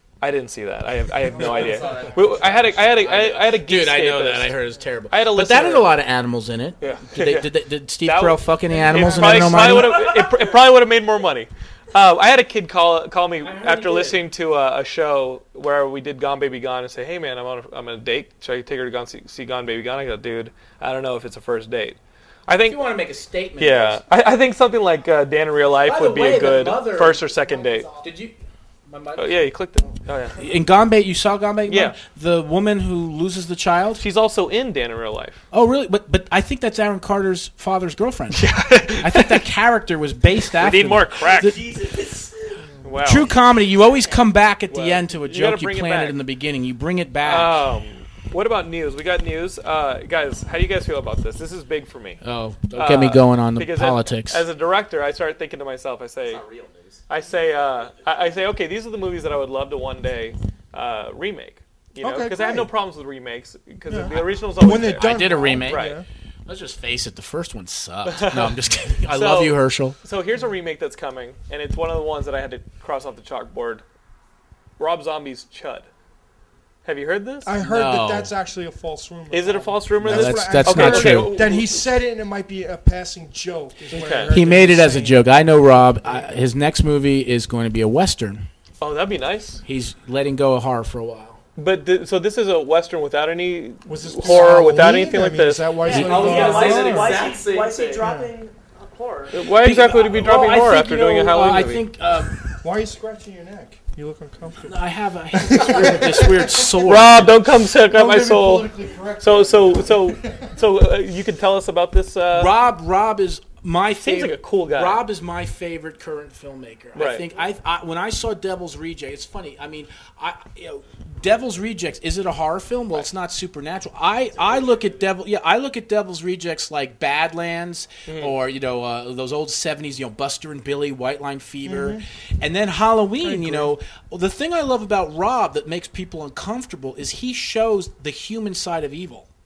I didn't see that. I have, I have no saw idea. that. We- I had a I had a I I had a Dude, I Geekscape know that. list. I heard it's terrible. I had a but listener- that had a lot of animals in it. Yeah. Did, they, did, they, did Steve That w- Carell fuck any It animals in probably, Evan probably Almighty? would've- it, pr- it probably would have made more money. Uh, I had a kid call call me after listening to a, a show where we did Gone Baby Gone and say, "Hey man, I'm on a, I'm on a date. Should I take her to Gone see, see Gone Baby Gone?" I go, "Dude, I don't know if it's a first date. I You think want to make a statement? yeah, I, I think something like uh, Dan in Real Life By would the be way, a the good mother- first or second date. Did you? Oh, yeah, you clicked it. Oh yeah, In Gombe, you saw Gombe? Yeah. The woman who loses the child. she's also in Dan in Real Life. Oh, really? But but I think that's Aaron Carter's father's girlfriend. I think that character was based after. Need more that. crack. Jesus. Wow. True comedy, you always come back at the Well, end to a you gotta joke you, bring it planted back. in the beginning. You bring it back. Um, what about news? We got news, uh, guys. How do you guys feel about this? This is big for me. oh, don't get me Uh, going on the because as- politics. As, a director, I start thinking to myself. I say, Real news. I say, uh, I, I say, okay, these are the movies that I would love to one day uh, remake. You know, Okay, because I have great. no problems with remakes because Yeah. the original's always When they're there. done, I did a remake. Right. Yeah. Let's just face it, the first one sucked. No, I'm just kidding. I So- love you, Herschel. So here's a remake that's coming, and it's one of the ones that I had to cross off the chalkboard. Rob Zombie's Chud. Have you heard this? I heard No. that that's actually a false rumor. Is it a false rumor? No, this that's- what I- that's okay, not okay, true. That he said it and it might be a passing joke. is what I Okay. heard He that made he it as a saying. joke. I know Rob. I, his next movie is going to be a western. Oh, that'd be nice. He's letting go of horror for a while. But th- so this is a western without any Was this horror, without Halloween? anything I like mean, Is this. that why he's Yeah, like, was yeah, gonna why, say is the he- why is exact he, same why is he thing. dropping horror? Why exactly would he be dropping Well, I horror think, after you know, doing a Halloween uh, I movie? think uh, Why are you scratching your neck? You look uncomfortable. I have a, this, weird, this weird sword. Rob, don't come suck up Don't my get me soul. politically correct. So, so, so, so, uh, you can tell us about this. Uh, Rob Rob is my Seems favorite. like a cool guy. Rob is my favorite current filmmaker. I Oh, Right. think I, I when I saw Devil's Reject, it's funny. I mean, I you know, Devil's Rejects is it a horror film? Well, it's not supernatural. I I look at Devil yeah I look at Devil's Rejects like Badlands or you know uh, those old seventies you know Buster and Billy, White Line Fever, and then Halloween. You know the thing I love about Rob that makes people uncomfortable is he shows the human side of evil.